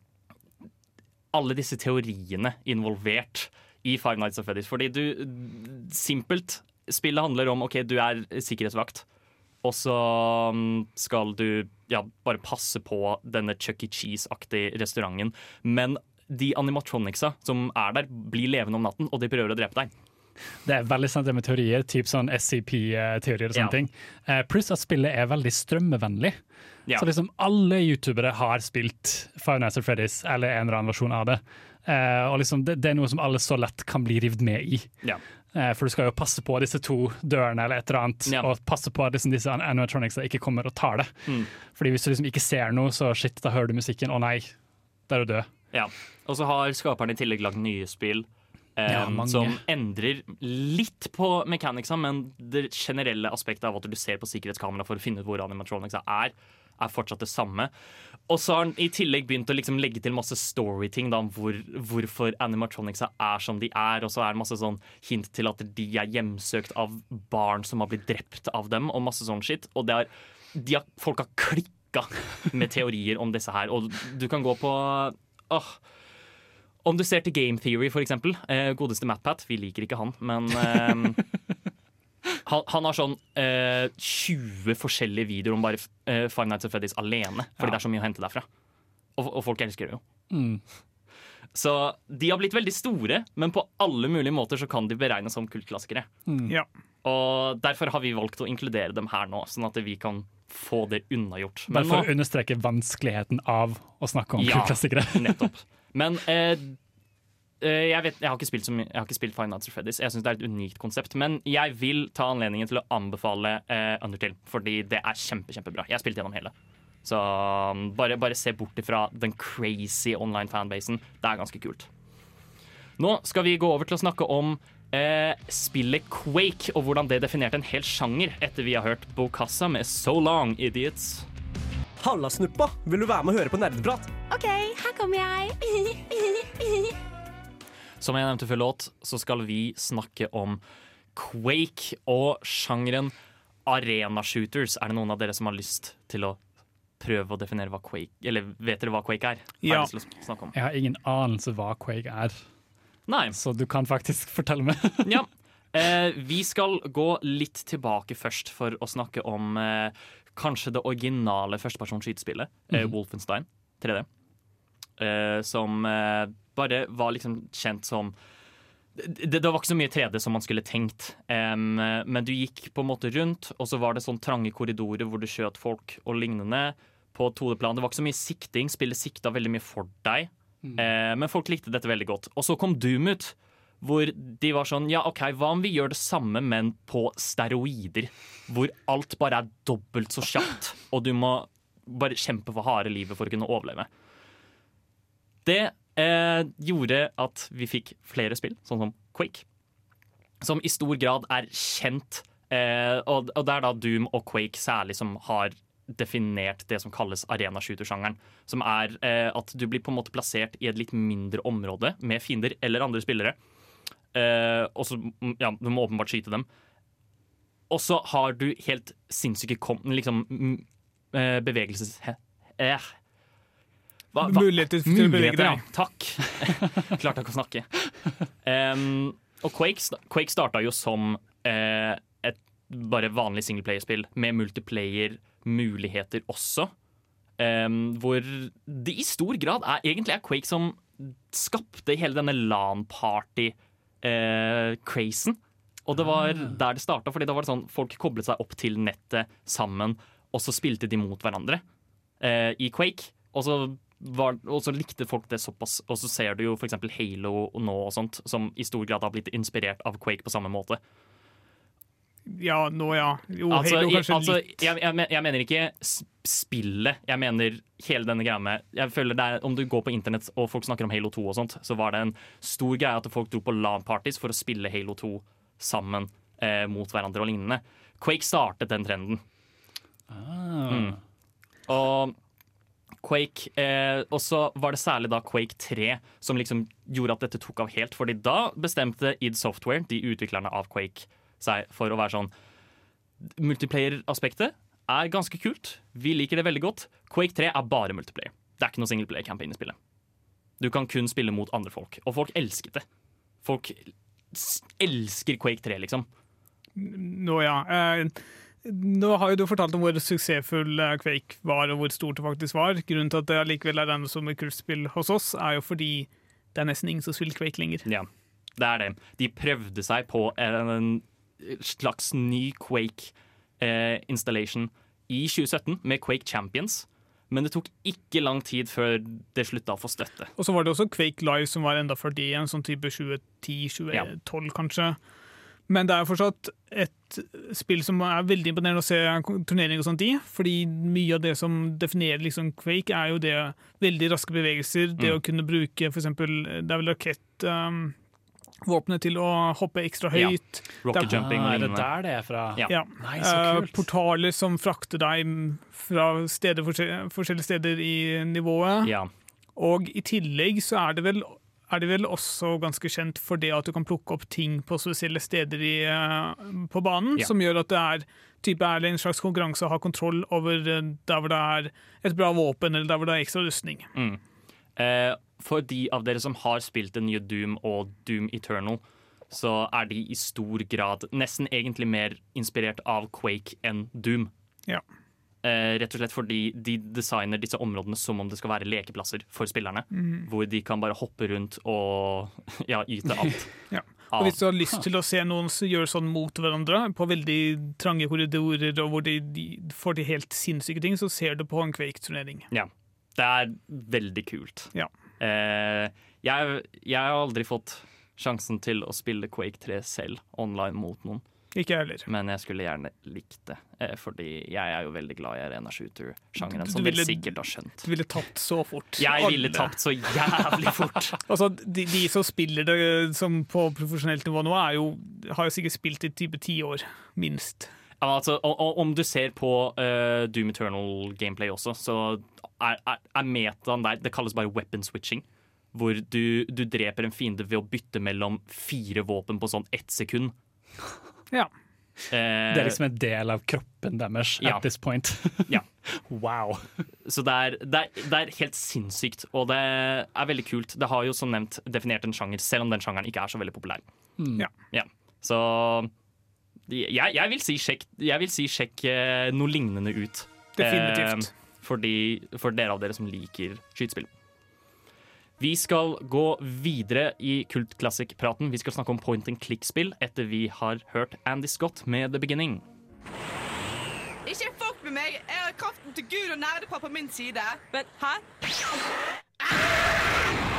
Alle disse teoriene involvert i Five Nights at Freddy's. Fordi du Simpelt. Spillet handler om OK, du er sikkerhetsvakt. Og så mm, skal du ja, bare passe på denne Chuck E. Cheese-aktige restauranten. Men de animatronicsa som er der, blir levende om natten, og de prøver å drepe deg. Det er veldig sant det med teorier, typ sånn SCP-teorier og sånne Ja. ting. Eh, pluss at spillet er veldig strømmevennlig. Ja. Så liksom alle youtubere har spilt Five Nights at Freddy's eller en eller annen versjon av det. Uh, og liksom det, det er noe som alle så lett kan bli revet med i. Ja. Uh, for du skal jo passe på disse to dørene eller et eller annet, og passe på at liksom disse animatronicsa ikke kommer og tar det. Mm. Fordi hvis du liksom ikke ser noe, så shit, da hører du musikken, å nei, da er du død. Ja. Og så har skaperen i tillegg lagd nye spill. eh, Ja, som endrer litt på mechanicsa, men det generelle aspektet av at du ser på sikkerhetskamera for å finne ut hvor animatronicsa er, er fortsatt det samme. Og så har han i tillegg begynt å liksom legge til masse storyting om hvor, hvorfor animatronicsa er som de er. Og så er det masse sånn hint til at de er hjemsøkt av barn som har blitt drept av dem, og masse sånn shit. Og det er, de har, folk har klikka med teorier om disse her. Og du kan gå på åh, om du ser til Game Theory, for eksempel. Eh, godeste MatPat. Vi liker ikke han, men eh, han, han har sånn eh, 20 forskjellige videoer om bare eh, Five Nights at Freddy's alene. Fordi Ja. det er så mye å hente derfra. Og, og folk elsker det jo. Mm. Så de har blitt veldig store, men på alle mulige måter så kan de beregnes som kultklassikere. Mm. Ja. Og derfor har vi valgt å inkludere dem her nå, sånn at vi kan få det unnagjort. Bare for å understreke vanskeligheten av å snakke om Ja. klassikere. Nettopp. Men eh, eh, jeg, vet, jeg, har ikke spilt så mye, jeg har ikke spilt Five Nights at Freddy's. Jeg syns det er et unikt konsept. Men jeg vil ta anledningen til å anbefale eh, Undertale, fordi det er kjempe, kjempebra. Jeg har spilt gjennom hele. Så um, bare, bare se bort ifra den crazy online fanbasen. Det er ganske kult. Nå skal vi gå over til å snakke om eh, spillet Quake, og hvordan det definerte en hel sjanger etter vi har hørt Bokassa med So Long Idiots. Halla, snuppa! Vil du være med og høre på nerdeprat? OK, her kommer jeg. Som jeg nevnte før låt, så skal vi snakke om Quake og sjangeren arena-shooters. Er det noen av dere som har lyst til å prøve å definere hva Quake Eller vet dere hva Quake er? Har Ja. jeg lyst til å om? Jeg har ingen anelse hva Quake er. Nei. Så du kan faktisk fortelle meg. Ja. Eh, vi skal gå litt tilbake først for å snakke om eh, kanskje det originale førstepersonsskytespillet, mm. eh, Mhm. Wolfenstein 3D. Eh, som eh, bare var liksom kjent som det, det var ikke så mye 3D som man skulle tenkt. Um, men du gikk på en måte rundt, og så var det sånn trange korridorer hvor du skjøt folk og lignende. På 2D-plan. Det var ikke så mye sikting. Spillet sikta veldig mye for deg. Eh, men folk likte dette veldig godt. Og så kom Doom ut, hvor de var sånn Ja, OK, hva om vi gjør det samme, men på steroider? Hvor alt bare er dobbelt så kjapt, og du må bare kjempe for harde livet for å kunne overleve. Det eh, gjorde at vi fikk flere spill, sånn som Quake, som i stor grad er kjent. Eh, og, og det er da Doom og Quake særlig som har definert det som kalles arena-shooter-sjangeren. Som er eh, at du blir på en måte plassert i et litt mindre område med fiender eller andre spillere. Eh, og så, mm, ja, Du må åpenbart skyte dem. Og så har du helt sinnssyke kom, liksom, mm, eh, bevegelses... Eh. Hva- hva- Muligheter til å bevege deg. ja. Takk. Klarte ikke å snakke. Um, og Quake, Quake starta jo som eh, et bare vanlig singleplayerspill med multiplayer-muligheter også. Um, hvor det i stor grad er, egentlig er Quake som skapte hele denne LAN-party-crazen. og det var der det starta, fordi da var det sånn folk koblet seg opp til nettet sammen, og så spilte de mot hverandre uh, i Quake. Og så var, og så likte folk det såpass. Og så ser du jo f.eks. Halo nå og sånt, som i stor grad har blitt inspirert av Quake på samme måte. Ja, nå ja. Jo, Altså, Halo i- kanskje altså, litt. jeg, jeg, jeg mener ikke spillet, jeg mener hele denne greia med Jeg føler det er, Om du går på internett og folk snakker om Halo 2 og sånt, så var det en stor greie at folk dro på LAN-parties for å spille Halo 2 sammen eh, mot hverandre og lignende. Quake startet den trenden. Mm. Og Quake eh, Og så var det særlig da Quake 3 som liksom gjorde at dette tok av helt. Fordi da bestemte id Software, de utviklerne av Quake, seg for å være sånn Multiplayer-aspektet er ganske kult. Vi liker det veldig godt. Quake 3 er bare multiplayer. Det er ikke noe singleplayer-campaign i spillet. Du kan kun spille mot andre folk. Og folk elsket det. Folk elsker Quake 3, liksom. Nå ja. Uh nå har jo du fortalt om hvor suksessfull eh, Quake var, og hvor stort det faktisk var. Grunnen til at det allikevel er regnet som et kultspill hos oss, er jo fordi det er nesten ingen som spiller Quake lenger. Ja, det er det. De prøvde seg på en slags ny Quake-installation i 2017 med Quake Champions. Men det tok ikke lang tid før det slutta å få støtte. Og så var det også Quake Live som var enda før det igjen, sånn type 2010-2012 kanskje. Men det er fortsatt et spill som er veldig imponerende å se turnering og sånt i. Fordi mye av det som definerer liksom Quake, er jo det veldig raske bevegelser. Det Mm. å kunne bruke for eksempel, det er vel rakett um, våpenet til å hoppe ekstra Ja. høyt. Rocket er- jumping Ah, er det der det er fra? Ja. Ja. Nei, så kult. Uh, portaler som frakter deg fra steder, forskjellige steder i nivået. Ja. Og i tillegg så er det vel er det vel også ganske kjent for det at du kan plukke opp ting på spesielle steder i, eh, på banen, Ja. som gjør at det er type er det en slags konkurranse å ha kontroll over eh, der hvor det er et bra våpen, eller der hvor det er ekstra rustning. Mm. Eh, for de av dere som har spilt det nye Doom og Doom Eternal, så er de i stor grad nesten egentlig mer inspirert av Quake enn Doom. Ja. Eh, rett og slett fordi de designer disse områdene som om det skal være lekeplasser for spillerne. Mm. Hvor de kan bare hoppe rundt og ja, yte alt. Ja. Og hvis du har lyst til å se noen som gjør sånn mot hverandre, på veldig trange korridorer og hvor de, de får til helt sinnssyke ting, så ser du på en Quake-turnering. Ja. Det er veldig kult. Ja. Eh, jeg, jeg har aldri fått sjansen til å spille Quake 3 selv online mot noen. Ikke heller. Men jeg skulle gjerne likt det, eh, fordi jeg er jo veldig glad i arena shooter-sjangeren, som ville- sikkert har skjønt. Du ville tapt så fort. Jeg ville Alle. tapt så jævlig fort. Altså, de, de som spiller det som på profesjonelt nivå nå, er jo, har jo sikkert spilt i type ti år, minst. Ja, altså, og, om du ser på uh, Doom Eternal-gameplay også, så er, er, er metaen der Det kalles bare weapon switching. Hvor du, du dreper en fiende ved å bytte mellom fire våpen på sånn ett sekund. Ja. Uh, Det er liksom en del av kroppen deres Ja. at this point. Ja. wow. Så det er, det, er, det er helt sinnssykt, og det er veldig kult. Det har jo som nevnt definert en sjanger, selv om den sjangeren ikke er så veldig populær. Mm. Ja. Så jeg, jeg vil si sjekk, jeg vil si sjekk eh, noe lignende ut. Definitivt. Eh, fordi, for dere av dere som liker skytespill. Vi skal gå videre i kultklassikkpraten. Vi skal snakke om point and click-spill etter vi har hørt Andy Scott med The Beginning. Ikke fuck med meg! Jeg har kraften til Gud og nerdepappa på min side. Men hæ?